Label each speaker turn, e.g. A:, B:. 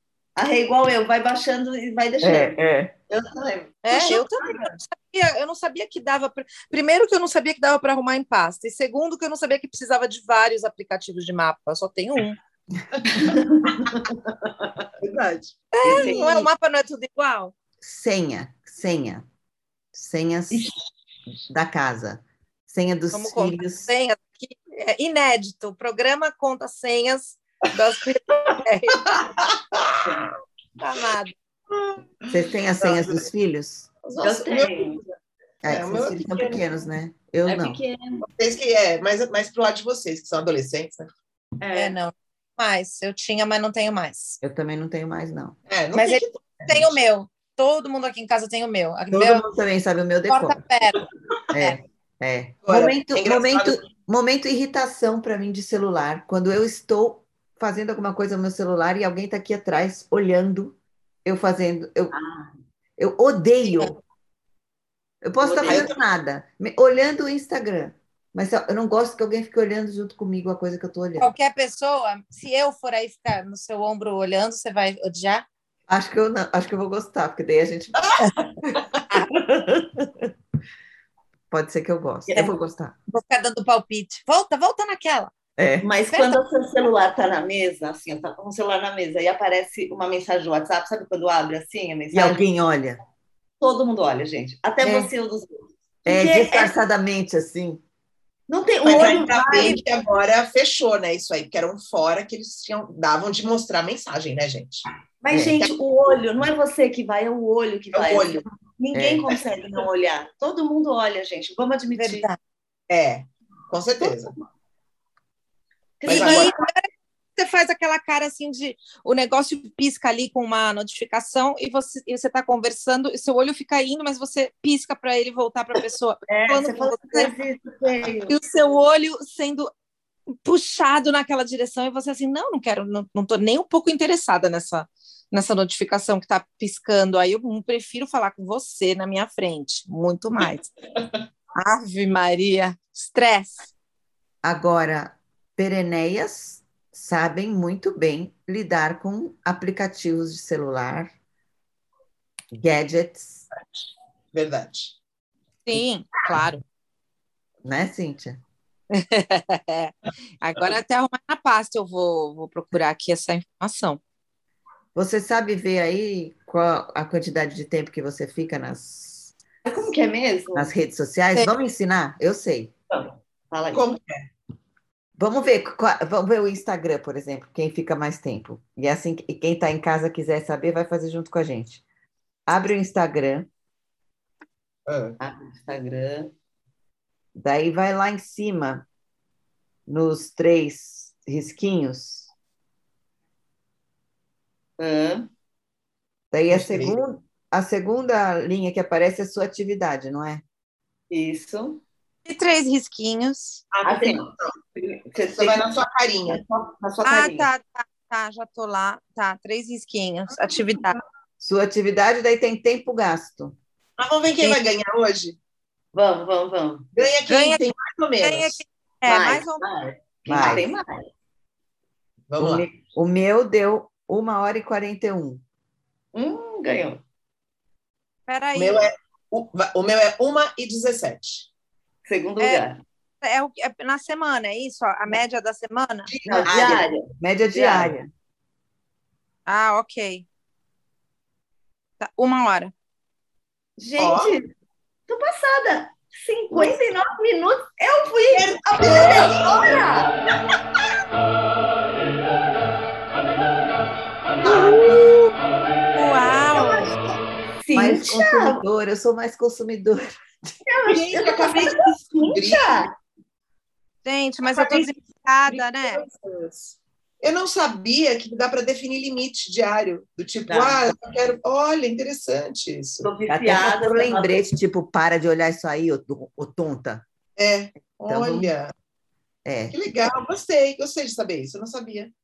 A: Ah, é igual eu, vai baixando e vai deixando.
B: É, é.
A: Eu também.
C: É,
A: Puxa,
C: eu também eu não sabia, eu não sabia que dava. pra- Primeiro, que eu não sabia que dava para arrumar em pasta. E segundo, que eu não sabia que precisava de vários aplicativos de mapa. Eu só tenho um.
D: Verdade.
A: eu tenho-
C: Não é, o mapa não é tudo igual?
B: Senha, senha. Senhas da casa. Senha dos
C: Vamos contar
B: filhos.
C: Senhas aqui. É inédito. O programa conta senhas das Tá pessoas. Amado.
B: Vocês têm as senhas dos filhos?
A: Eu tenho.
B: É,
D: É, o meu
B: seus
D: é
B: filhos são
D: pequeno.
B: pequenos, né? Eu
E: É
B: não.
E: pequeno.
D: Vocês que é, mas mais pro lado de vocês, que são adolescentes, né?
C: É, não. Mais. Eu tinha, mas não tenho mais.
B: Eu também não tenho mais, não.
D: É, não
C: Mas
D: tem
C: é-
D: que-
C: Tenho o meu. Todo mundo aqui em casa tem o meu. O
B: Todo
C: meu
B: mundo também sabe o meu decor.
C: porta perto.
B: É, é.
D: Agora,
B: momento,
D: é engraçado-
B: momento, momento irritação para mim de celular. Quando eu estou fazendo alguma coisa no meu celular e alguém está aqui atrás olhando eu fazendo. Eu, eu odeio. Eu posso estar
A: Odeio.
B: fazendo nada, me- olhando o Instagram. Mas eu eu não gosto que alguém fique olhando junto comigo a coisa que eu estou olhando.
C: Qualquer pessoa, se eu for aí ficar no seu ombro olhando, você vai odiar?
B: Acho que eu não- acho que eu vou gostar, porque daí a gente. Pode ser que eu goste. Eu vou gostar.
C: Vou ficar dando palpite. Volta, volta naquela.
B: É.
A: Mas quando o seu celular tá na mesa, assim, tá com o celular na mesa e aparece uma mensagem do WhatsApp, sabe quando abre assim
B: E
A: a mensagem?
B: alguém olha.
A: Todo mundo olha, gente. Até
B: É.
A: você, um dos outros.
B: É,
A: Porque
B: disfarçadamente, assim.
A: não tem o
D: Mas é.
A: olho
D: ainda bem que agora fechou, né? Isso aí, porque era um fora que eles tinham, davam de mostrar a mensagem, né, gente?
A: Mas,
B: É.
A: gente, o olho, não é você que vai, é o olho que
D: É o
A: vai.
D: olho.
A: assim. Ninguém consegue não olhar. Todo mundo olha, gente. Vamos admitir.
C: Verdade.
D: É, com certeza.
A: Que
D: Mas
C: e
A: vai-
C: aí, você faz aquela cara assim de. O negócio pisca ali com uma notificação e você, e você tá conversando, e seu olho fica indo, mas você pisca para ele voltar para a pessoa.
A: é,
C: falando
A: você
C: com
A: fala
C: você.
A: que fez isso, feio.
C: E o seu olho sendo puxado naquela direção, e você assim, não, não quero, não, não tô nem um pouco interessada nessa, nessa notificação que tá piscando. Aí eu hum, prefiro falar com você na minha frente, muito mais. Ave Maria, estresse.
B: Agora, pereneias sabem muito bem lidar com aplicativos de celular, gadgets,
D: Verdade.
C: Sim, claro.
B: né, Cíntia?
C: É. Agora até arrumar na pasta eu vou, vou procurar aqui essa informação.
B: Você sabe ver aí qual a quantidade de tempo que você fica nas,
A: Como que é mesmo?
B: nas redes sociais?
C: Sei.
B: Vamos ensinar? Eu sei.
A: Fala aí.
D: Como
B: Vamos ver, qua- vamos ver o Instagram, por exemplo, quem fica mais tempo. E assim, e quem está em casa quiser saber, vai fazer junto com a gente. Abre o Instagram,
D: Ah,
A: Abre o Instagram.
B: Daí vai lá em cima, nos três risquinhos.
A: Hã?
B: Daí a
D: Nos três.
B: segunda, a segunda linha que aparece é a sua atividade, não é?
A: Isso.
C: E três risquinhos.
A: Assim, você
D: Você vai na sua carinha.
A: na sua
C: Ah,
A: carinha.
C: tá, tá, tá, já tô lá. Tá, três risquinhos. Atividade.
B: Sua atividade, daí tem tempo gasto.
D: Ah, vamos ver quem
C: Sim.
D: vai ganhar hoje?
A: Vamos, vamos, vamos.
D: Ganha quem
C: Ganha-
D: tem mais ou menos.
C: Ganha quem é,
A: Vai,
C: mais ou menos.
A: vai.
B: Vai.
A: Tem mais.
D: Vamos
B: o,
D: lá.
B: me- o meu deu 1 hora e 41.
A: Hum, ganhou.
C: Peraí.
D: O meu é, o, va- o meu é 1 e 17.
A: Segundo
C: É.
A: lugar.
C: É, o- é na semana, é isso? A média da semana?
A: Não, diária.
B: Média
A: Diária.
B: diária.
C: Ah, ok. Tá, uma hora.
A: Gente, tô passada. 59 minutos. Eu fui a primeira hora.
B: consumidora, eu sou mais consumidora.
D: Gente, eu acabei de descobrir.
A: Puxa,
C: Gente, mas eu tô desempregada, né?
D: coisas. Eu não sabia que dá para definir limite diário, do tipo, ah,
A: Dá.
D: eu quero. Olha, interessante isso.
A: tô
B: Até
A: viciada.
B: faço um lembrete, tipo, para de olhar isso aí, ô, ô tonta.
D: É,
B: Então,
D: olha,
B: É.
D: que legal, gostei, gostei de saber isso, eu não sabia.